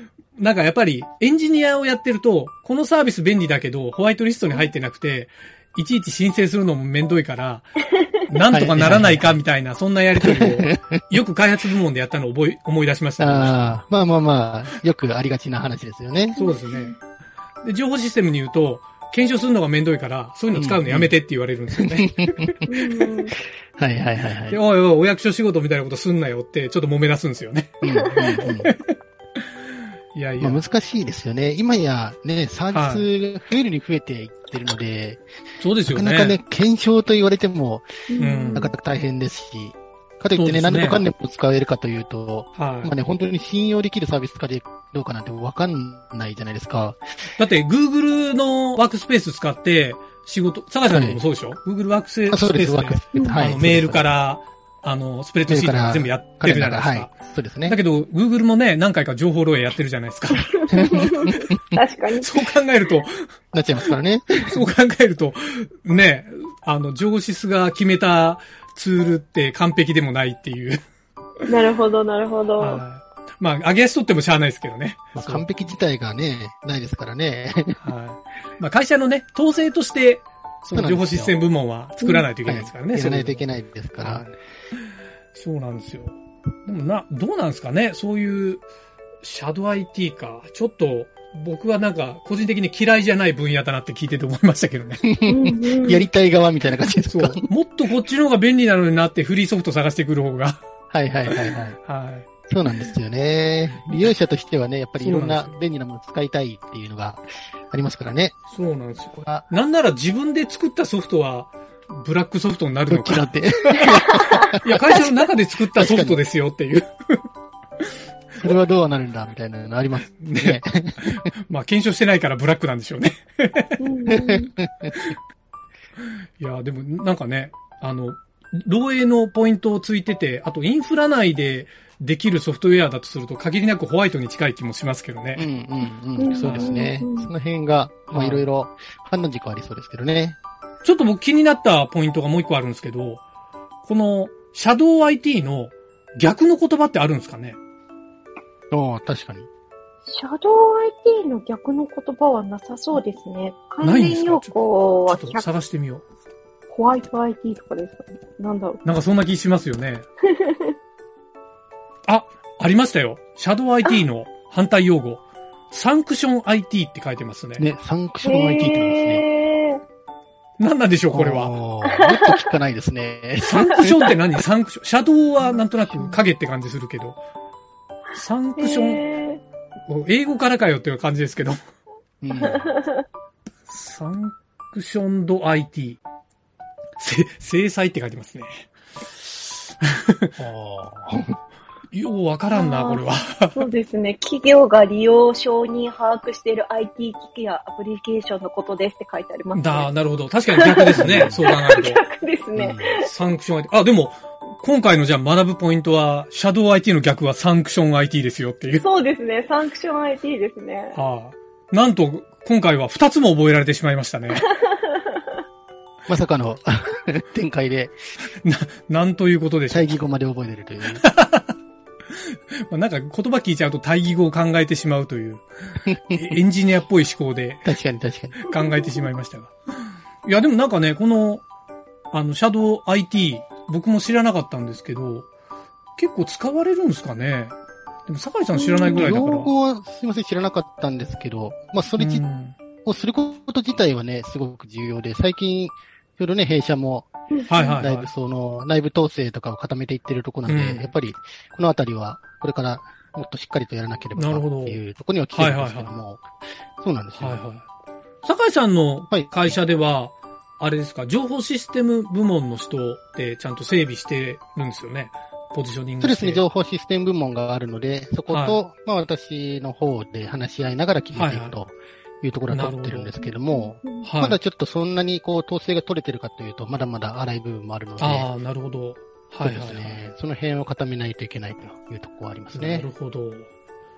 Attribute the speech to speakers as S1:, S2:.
S1: なんかやっぱりエンジニアをやってると、このサービス便利だけど、ホワイトリストに入ってなくて、いちいち申請するのもめんどいから、なんとかならないかみたいな、そんなやりとりを、よく開発部門でやったのを覚え思い出しました。
S2: ああ、まあまあまあ、よくありがちな話ですよね。
S1: そうですね。で、情報システムに言うと、検証するのがめんどいから、そういうの使うのやめてって言われるんですよね。
S3: うん
S2: はいはいはいはい。
S1: で、おいおい、お役所仕事みたいなことすんなよって、ちょっと揉め出すんですよね。
S2: うんうんうん
S1: いやい や
S2: ま。あ、難しいですよね。今やね、サービスが増えるに増えていってるので、
S1: そうですよ
S2: なかなかね、検証と言われても、
S1: うん
S2: なかなか大変ですし、かといって
S1: そうで
S2: ね、
S1: すね
S2: 何でもかんでも使えるかというと、
S1: はい
S2: まあ。ね、本当に信用できるサービスかどうかなんてわかんないじゃないですか。
S1: だって、Google のワークスペース使って、仕事、坂井さんのとこもそうでしょ、?Google ワークスペー
S2: あ
S1: ス
S2: そう
S1: で
S2: です、ワークスペース
S3: うん
S2: は
S1: あ
S2: い。。
S1: のメールかららあの、スプレッドシートが全部やってるじゃないですか。
S2: 彼らがはい。そうですね
S1: だ。けど、Google もね、何回か情報漏洩やってるじゃないですか。
S3: 確かに。
S1: そう考えると、
S2: なっちゃいますからね。
S1: そう考えると、ね、あの、上司スが決めたツールって完璧でもないっていう。
S3: なるほど、なるほど。
S1: はいまあ、上げ足取ってもしゃあないですけどね。
S2: まあ、
S1: そう
S2: 完璧自体がね、ないですからね。
S1: はい。まあ、会社のね、統制として、その情報システム部門は作らないといけないですからね。
S2: や
S1: そ
S2: ら
S1: う
S2: ないといけないですか
S1: は
S2: ら
S1: い。そうなんですよ。でもな、どうなんですかねそういう、シャドウ IT か。ちょっと、僕はなんか、個人的に嫌いじゃない分野だなって聞いてて思いましたけどね。
S3: うんうん
S2: やりたい側みたいな感じです
S1: そう
S2: か。。
S1: もっとこっちの方が便利なのになってフリーソフト探してくる方が。
S2: はいはいはいはい。
S1: はい。
S2: そうなんですよ ね。利用者としてはね、やっぱりいろん
S1: そ
S2: な
S1: うなん
S2: 便利なものを使いたいっていうのがありますからね。
S1: そうなんですよ。
S2: あ、
S1: なんなら自分で作ったソフトは、ブラックソフトになる
S2: ど
S1: の
S2: っち だ
S1: か。
S2: って。
S1: いや、会社の中で作ったソフトですよって いう。
S2: それはどうなるんだみたいなのありますね。
S1: まあ、検証してないからブラックなんでしょうね。
S3: うんうん
S1: いや、でもなんかね、あの、漏洩のポイントをついてて、あとインフラ内でできるソフトウェアだとすると限りなくホワイトに近い気もしますけ ど
S2: う
S1: ね。
S2: んうんうん。そうですね。
S3: う
S2: そ
S3: ん
S2: の辺が、ま
S1: は
S2: あ
S1: い
S2: いろいろ判断軸はありそうですけどね。
S1: ちょっと僕気になったポイントがもう一個あるんですけど、この、シャドウ IT の逆の言葉ってあるんですかね
S2: ああ、確かに。
S3: シャドウ IT の逆の言葉はなさそうですね。関
S1: ないんで
S3: 連
S1: すか
S3: 要項
S1: ちょっ
S3: は
S1: と
S3: 100
S1: 探してみよう。
S3: ホワイト IT とかですかね。なんだろ
S1: なんかそんな気しますよね。 あ、ありましたよ。シャドウ IT の反対用語。サンクション IT って書いてますね。
S2: ね、サンクシ
S3: う。
S2: ョン IT ってことですね。
S3: へー
S1: 何なんでしょう、これ
S2: あー
S1: は。
S2: もっと聞かないです ね。
S1: サンクションって何サンクション。シャドウはなんとなく影って感じするけど。サンクション、
S3: へー
S1: 英語からかよっていう感じですけど。
S2: うん。
S1: サンクションド IT。せ、制裁って書いてますね。ようわからんな、
S3: あー
S1: これは。
S3: そうですね。企業が利用承認把握している IT 機器やアプリケーションのことですって書いてありますね。
S1: だ、なるほど。確かに逆です ね。そう考えると。
S3: 逆ですね。
S1: サンクション IT。あ、でも、今回のじゃあ学ぶポイントは、シャドウ IT の逆はサンクション IT ですよっていう。
S3: そうですね。サンクション IT ですね。
S1: ああ。なんと、今回は二つも覚えられてしまいました ね。
S2: まさかの 展開で、
S1: なんということでしょ
S2: 対義語まで覚えてるという。
S1: う。まあ、なんか言葉聞いちゃうと対義語を考えてしまうという、 えエンジニアっぽい思考で
S2: 確かに確かに。
S1: 考えてしまいましたが。いや、でもなんかね、この、あの、シャドウ IT、僕も知らなかったんですけど、結構使われるんですかね。でも、酒井さん知らないぐらいだ
S2: 用
S1: から。
S2: 語はすいません、知らなかったんですけど、まあ、それ
S1: う
S2: じ、
S1: ん
S2: をすること自体はね、すごく重要で、最近、いろいろね、弊社も、
S1: はいはい、
S2: だい
S1: は
S2: ぶ
S1: い。
S2: その、内部統制とかを固めていってるとこなん
S1: うん
S2: で、やっぱり、このあたりは、これから、もっとしっかりとやらなければ
S1: な
S2: な
S1: る
S2: っ
S1: ほど
S2: ていうところには来てるんですけども、そうなんですよ
S1: はい。はい。酒井さんの
S2: はい
S1: 会社では、あれですか、情報システム部門の人ってちゃんと整備してるんですよね。ポジショニング
S2: そうで
S1: して
S2: すね、情報システム部門があるので、そこと、
S1: は
S2: まあ私の方で話し合いながら決めてい
S1: はいはい
S2: くというところは取ってるんですけども、
S1: はい、
S2: まだちょっとそんなにこう統制が取れてるかというと、まだまだ荒い部分もあるので、
S1: ああ、なるほど。
S2: そ
S1: は
S2: う
S1: い
S2: で
S1: はい、
S2: す
S1: はい
S2: ね、その辺を固めないといけないというところはあります
S1: な
S2: ね
S1: る。ほど。